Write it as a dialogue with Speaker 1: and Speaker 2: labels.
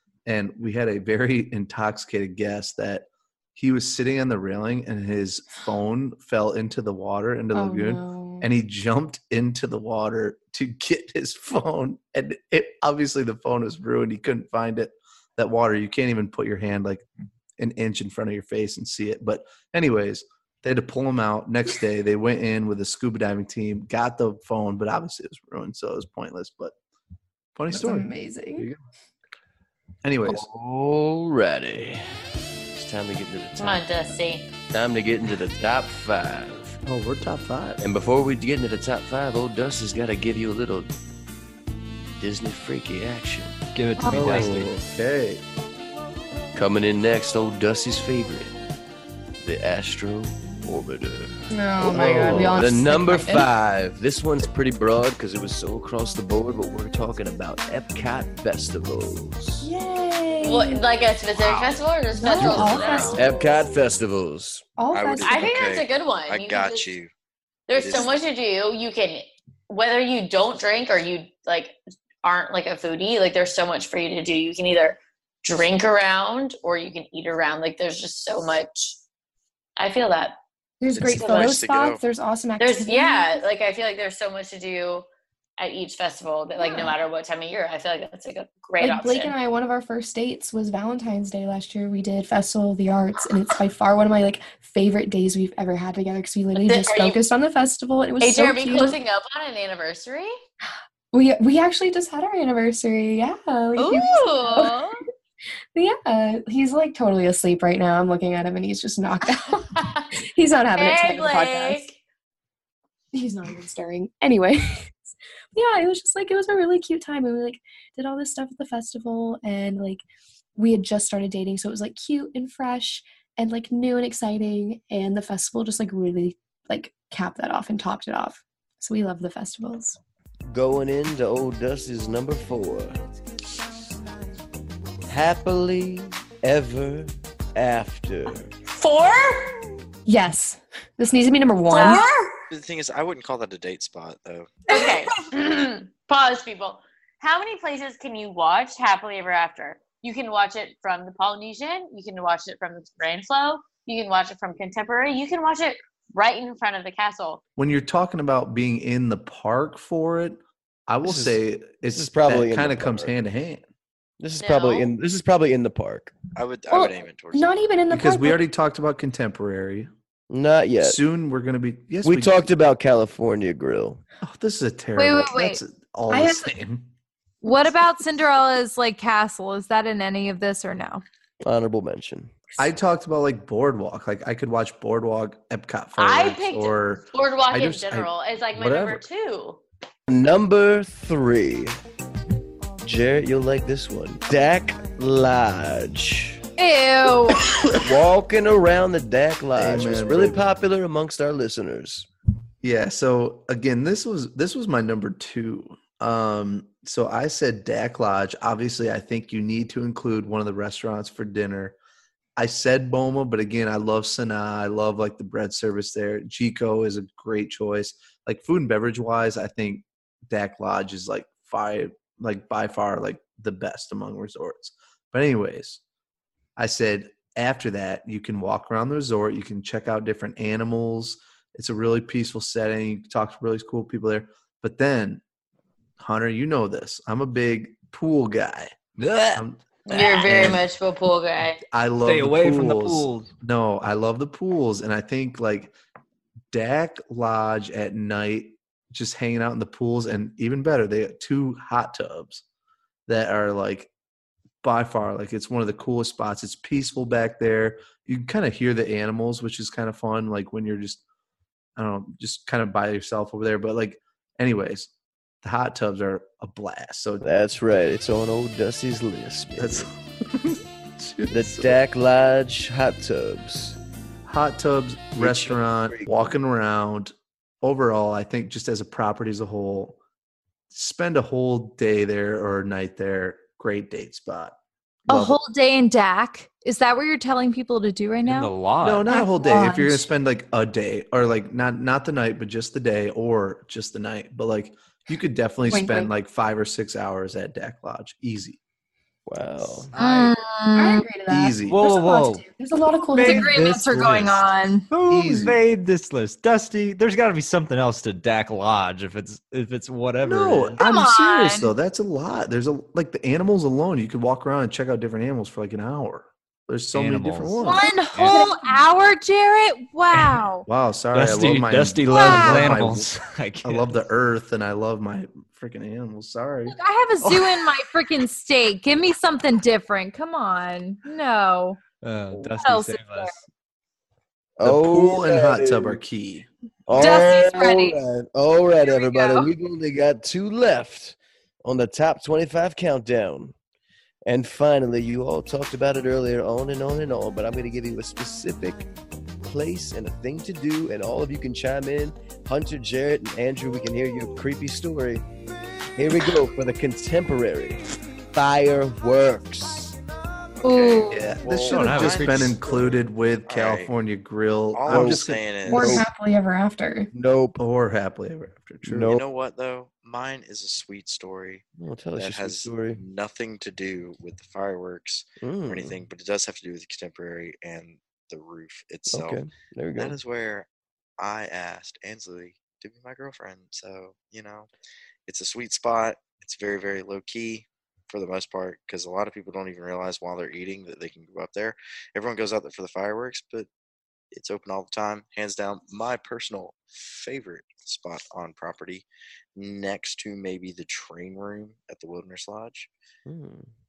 Speaker 1: and we had a very intoxicated guest that he was sitting on the railing and his phone fell into the water into the
Speaker 2: Oh,
Speaker 1: lagoon,
Speaker 2: no.
Speaker 1: and he jumped into the water to get his phone, and it obviously the phone was ruined. He couldn't find it. That water, you can't even put your hand like an inch in front of your face and see it. But anyways they had to pull him out next day they went in with a scuba diving team got the phone but obviously it was ruined so it was pointless but funny
Speaker 2: That's
Speaker 1: story
Speaker 2: amazing.
Speaker 1: anyways
Speaker 3: Alrighty. It's time to get into the
Speaker 4: Come on,
Speaker 3: top.
Speaker 4: Dusty.
Speaker 3: Time to get into the top five.
Speaker 1: oh we're top five
Speaker 3: And before we get into the top five, old Dusty's got to give you a little Disney freaky action.
Speaker 5: Give it to me,
Speaker 2: Oh.
Speaker 5: Dusty.
Speaker 1: okay
Speaker 3: Coming in next, old Dusty's favorite, the Astro informative.
Speaker 2: Oh my god, we all
Speaker 3: the
Speaker 2: just like
Speaker 3: number
Speaker 2: fucking-
Speaker 3: five. This one's pretty broad because it was so across the board, but we're talking about Epcot festivals.
Speaker 2: Yay!
Speaker 4: What, like a specific festival or just
Speaker 2: No,
Speaker 4: festivals?
Speaker 2: all
Speaker 4: in general?
Speaker 2: festivals.
Speaker 3: Epcot festivals.
Speaker 2: all
Speaker 6: I would-
Speaker 2: festivals.
Speaker 4: I think that's a
Speaker 6: Okay,
Speaker 4: good one.
Speaker 6: I
Speaker 4: can
Speaker 6: got
Speaker 4: just-
Speaker 6: you.
Speaker 4: There's
Speaker 6: It
Speaker 4: so
Speaker 6: is-
Speaker 4: much to do. You can, whether you don't drink or you like aren't like a foodie, like there's so much for you to do. You can either drink around or you can eat around. Like there's just so much. I feel that.
Speaker 2: There's great
Speaker 6: It's a
Speaker 2: photo
Speaker 6: place to go.
Speaker 2: spots. There's awesome activities.
Speaker 4: There's yeah, like I feel like there's so much to do at each festival that like
Speaker 2: Yeah.
Speaker 4: no matter what time of year, I feel like that's like a great
Speaker 2: Like Blake
Speaker 4: option.
Speaker 2: and I, one of our first dates was Valentine's Day last year. We did Festival of the Arts, and it's by far one of my like favorite days we've ever had together because we literally
Speaker 4: Th-
Speaker 2: just
Speaker 4: are you-
Speaker 2: focused on the festival. And it was
Speaker 4: hey,
Speaker 2: so
Speaker 4: Jeremy,
Speaker 2: cute.
Speaker 4: closing up on an anniversary.
Speaker 2: We we actually just had our anniversary. Yeah. like, a few
Speaker 4: Ooh,
Speaker 2: weeks ago. Yeah. He's like totally asleep right now. I'm looking at him, and he's just knocked out. he's not having it
Speaker 4: hey
Speaker 2: tonight on the podcast.
Speaker 4: Blake.
Speaker 2: he's not even stirring. Anyway, yeah, it was just like it was a really cute time, and we like did all this stuff at the festival, and like we had just started dating, so it was like cute and fresh and like new and exciting, and the festival just like really like capped that off and topped it off. So we love the festivals.
Speaker 3: Going into Old Dusty's number four. Happily ever after.
Speaker 4: Four?
Speaker 2: Yes, this needs to be number one.
Speaker 4: Four?
Speaker 6: The thing is, I wouldn't call that a date spot though.
Speaker 4: Okay. Pause, people. How many places can you watch Happily Ever After? You can watch it from the Polynesian. You can watch it from the Rainflow. You can watch it from Contemporary. You can watch it right in front of the castle.
Speaker 1: When you're talking about being in the park for it, I will
Speaker 3: This is-
Speaker 1: say it's
Speaker 3: is probably in the
Speaker 1: kind of comes
Speaker 3: park.
Speaker 1: hand to hand
Speaker 3: This is probably
Speaker 4: No.
Speaker 3: in this is probably in the park.
Speaker 6: I would I
Speaker 2: Well,
Speaker 6: would aim it towards
Speaker 2: Not even in the
Speaker 1: because
Speaker 2: park,
Speaker 1: we
Speaker 2: like-
Speaker 1: already talked about contemporary.
Speaker 3: Not yet.
Speaker 1: Soon we're gonna be. Yes,
Speaker 3: we, talked about California Grill.
Speaker 1: Oh, this is a terrible.
Speaker 7: wait.
Speaker 1: That's all
Speaker 2: I
Speaker 1: the
Speaker 2: have-
Speaker 1: same.
Speaker 7: What about Cinderella's like castle? Is that in any of this or no?
Speaker 3: Honorable mention.
Speaker 1: I talked about like Boardwalk. Like I could watch Boardwalk, Epcot
Speaker 4: I
Speaker 1: fireworks,
Speaker 4: picked-
Speaker 1: or
Speaker 4: Boardwalk
Speaker 1: I
Speaker 4: in
Speaker 1: just- I-
Speaker 4: general is like my
Speaker 1: whatever.
Speaker 4: number two.
Speaker 3: Number three. Jarrett, you'll like this one. Dak Lodge.
Speaker 7: Ew.
Speaker 3: Walking around the Dak Lodge was
Speaker 1: Amen,
Speaker 3: really
Speaker 1: baby.
Speaker 3: popular amongst our listeners.
Speaker 1: yeah. So again, this was this was my number two. Um, so I said Dak Lodge. Obviously, I think you need to include one of the restaurants for dinner. I said Boma, but again, I love Sanaa. I love like the bread service there. Chico is a great choice. Like food and beverage wise, I think Dak Lodge is like five, like by far like the best among resorts. But anyways, I said after that you can walk around the resort, you can check out different animals. It's a really peaceful setting. You can talk to really cool people there. But then, Hunter, you know this. I'm a big pool guy. I'm-
Speaker 4: You're very
Speaker 1: And-
Speaker 4: much a pool guy.
Speaker 1: I love
Speaker 5: Stay
Speaker 1: the
Speaker 5: away from the
Speaker 1: pools.
Speaker 5: pool.
Speaker 1: No, I love the pools, and I think like Dak Lodge at night, just hanging out in the pools, and even better, they got two hot tubs that are like by far like it's one of the coolest spots. It's peaceful back there. You can kind of hear the animals, which is kind of fun. Like when you're just I don't know, just kind of by yourself over there. But like, anyways, the hot tubs are a blast. So
Speaker 3: That's right. It's on old Dusty's list. baby.
Speaker 1: that's
Speaker 3: the Dak Lodge hot tubs.
Speaker 1: hot tubs, restaurant, walking around. Overall, I think just as a property as a whole, spend a whole day there or a night there. Great date spot.
Speaker 7: a
Speaker 1: Love it.
Speaker 7: whole day in DAC? Is that what you're telling people to do right
Speaker 5: In the
Speaker 7: now?
Speaker 5: lodge.
Speaker 1: no, not a whole day. If you're gonna
Speaker 2: Lodge.
Speaker 1: spend like a day or like not not the night, but just the day or just the night, but like you could definitely
Speaker 2: Wink,
Speaker 1: spend
Speaker 2: wink.
Speaker 1: like five or six hours at Deck Lodge. Easy,
Speaker 3: Wow.
Speaker 5: I
Speaker 2: I
Speaker 7: Mm,
Speaker 2: agree to that.
Speaker 1: easy.
Speaker 5: Whoa,
Speaker 2: There's a lot
Speaker 5: whoa.
Speaker 2: to do. There's a lot of cool.
Speaker 5: Big-
Speaker 2: things.
Speaker 7: Disagreements
Speaker 5: This
Speaker 7: are going
Speaker 5: list.
Speaker 7: on.
Speaker 5: Who
Speaker 1: Easy.
Speaker 5: made this list, Dusty? There's got to be something else to Dak Lodge if it's if it's whatever.
Speaker 1: No,
Speaker 5: it is.
Speaker 1: I'm
Speaker 7: Come
Speaker 1: serious
Speaker 7: on.
Speaker 1: though. That's a lot. There's a like the animals alone. You could walk around and check out different animals for like an hour. There's so many different
Speaker 5: Animals.
Speaker 1: ones.
Speaker 7: One whole hour, Jarrett? Wow.
Speaker 1: Wow, sorry. I
Speaker 5: Dusty,
Speaker 1: love my
Speaker 5: Dusty
Speaker 7: Wow.
Speaker 5: loves
Speaker 1: I love my-
Speaker 5: animals. I,
Speaker 1: I
Speaker 5: can't-
Speaker 1: love the earth and I love my freaking animals. Sorry.
Speaker 7: Look, I have a zoo in my freaking state. Give me something different. Come on. No.
Speaker 5: Uh, Dusty
Speaker 7: else
Speaker 5: save
Speaker 7: is
Speaker 5: us.
Speaker 1: The
Speaker 3: Oh,
Speaker 1: pool and hot tub are key.
Speaker 7: Dusty's ready.
Speaker 3: All right, all right
Speaker 7: Here we
Speaker 3: everybody.
Speaker 7: go.
Speaker 3: We have only got two left on the top 25 countdown. And finally, you all talked about it earlier, on and on and on, but I'm going to give you a specific place and a thing to do, and all of you can chime in. Hunter, Jarrett, and Andrew, we can hear your creepy story. Here we go for the contemporary fireworks.
Speaker 7: Ooh.
Speaker 1: Yeah,
Speaker 6: Well,
Speaker 1: this should
Speaker 5: I
Speaker 1: have just
Speaker 6: think
Speaker 1: been
Speaker 6: so.
Speaker 1: included with
Speaker 6: All right.
Speaker 1: California Grill.
Speaker 6: All
Speaker 1: I'm
Speaker 6: I'm
Speaker 1: just
Speaker 6: saying is,
Speaker 2: Or
Speaker 3: Nope.
Speaker 2: happily ever after.
Speaker 3: Nope.
Speaker 1: or happily ever after. True.
Speaker 3: Nope.
Speaker 6: you know what though? Mine is a sweet story
Speaker 3: Well, Oh, tell us
Speaker 6: that
Speaker 3: your sweet
Speaker 6: has
Speaker 3: story.
Speaker 6: nothing to do with the fireworks
Speaker 3: Mm,
Speaker 6: or anything, but it does have to do with the contemporary and the roof itself.
Speaker 3: Okay, there we
Speaker 6: And That
Speaker 3: go.
Speaker 6: is where I asked Ansley to be my girlfriend. So, you know, it's a sweet spot. It's very, very low key for the most part because a lot of people don't even realize while they're eating that they can go up there. Everyone goes out there for the fireworks, but it's open all the time. Hands down, my personal favorite spot on property next to maybe the train room at the Wilderness Lodge.
Speaker 3: Mm.